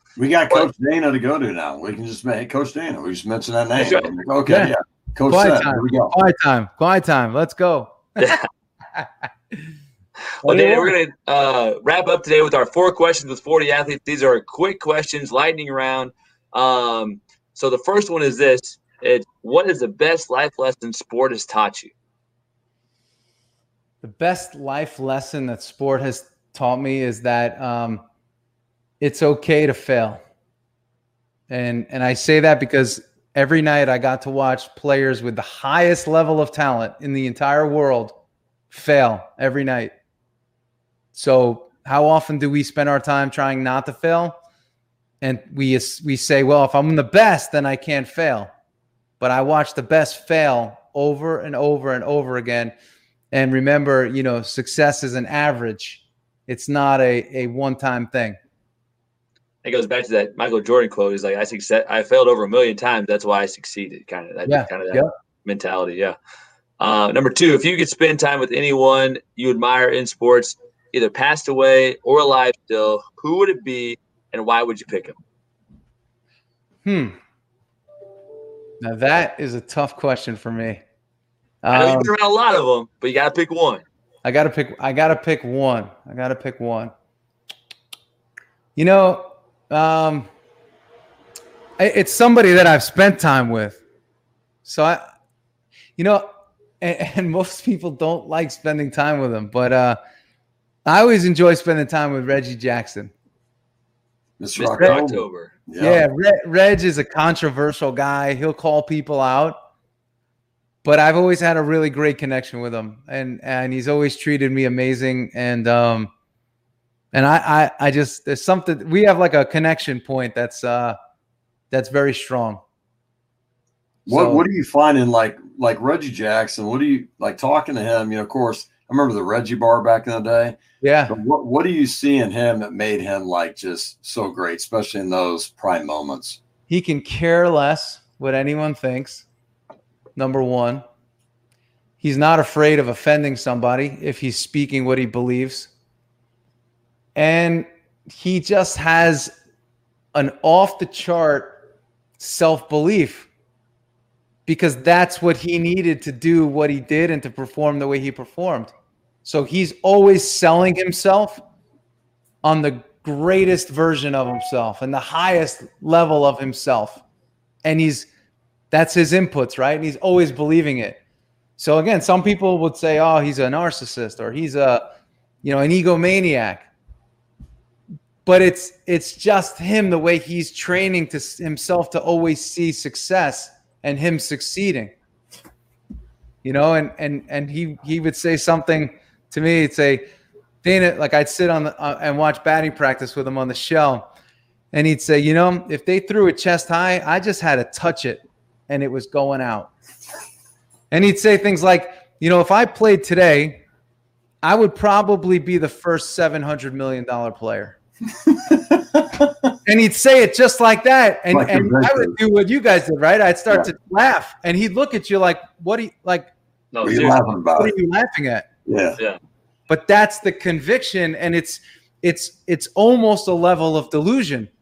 We got Coach Dana to go to now. We can just make Coach Dana. We just mentioned that name. Right. Okay, yeah. yeah. Coach quiet time. Here we go. Quiet time. Quiet time. Let's go. Yeah. well, Dana, we're going to uh, wrap up today with our four questions with 4D Athletes. These are quick questions, lightning round. Um, so the first one is this: It's what is the best life lesson sport has taught you? The best life lesson that sport has taught me is that um, it's okay to fail. And and I say that because every night I got to watch players with the highest level of talent in the entire world fail every night. So, how often do we spend our time trying not to fail? And we we say, well, if I'm the best, then I can't fail. But I watch the best fail over and over and over again. And remember, you know, success is an average. It's not a, a one-time thing it goes back to that Michael Jordan quote. He's like, I succeed, I failed over a million times. That's why I succeeded. Kind of that, yeah. kind of that yeah. mentality. Yeah. Uh, number two, if you could spend time with anyone you admire in sports, either passed away or alive still, who would it be, and why would you pick him? Hmm. Now that is a tough question for me. I know um, you've been around a lot of them, but you got to pick one. I got to pick. I got to pick one. I got to pick one. You know, um, it's somebody that I've spent time with. So I, you know, and, and, most people don't like spending time with them, but uh, I always enjoy spending time with Reggie Jackson. Mr. October. October. Yeah, yeah Reg, Reg is a controversial guy. He'll call people out, but I've always had a really great connection with him, and and he's always treated me amazing. And um, and I, I I just there's something we have like a connection point that's uh that's very strong. What so, what do you find in like like Reggie Jackson? What do you like talking to him? You know, of course, I remember the Reggie bar back in the day. Yeah. But what what do you see in him that made him like just so great, especially in those prime moments? He can care less what anyone thinks. Number one. He's not afraid of offending somebody if he's speaking what he believes and he just has an off the chart self belief because that's what he needed to do what he did and to perform the way he performed. So he's always selling himself on the greatest version of himself and the highest level of himself. And he's that's his inputs, right? And he's always believing it. So again, some people would say, "Oh, he's a narcissist or he's a, you know, an egomaniac." but it's it's just him the way he's training to himself to always see success and him succeeding you know and and and he he would say something to me he'd say dana like i'd sit on the uh, and watch batting practice with him on the shell and he'd say you know if they threw it chest high i just had to touch it and it was going out and he'd say things like you know if i played today i would probably be the first 700 million dollar player and he'd say it just like that. And, like and I would do what you guys did, right? I'd start yeah. to laugh and he'd look at you like, what are you like? No, what, are you laughing about? What are you laughing at? Yeah. Yeah. But that's the conviction. And it's, it's, it's almost a level of delusion.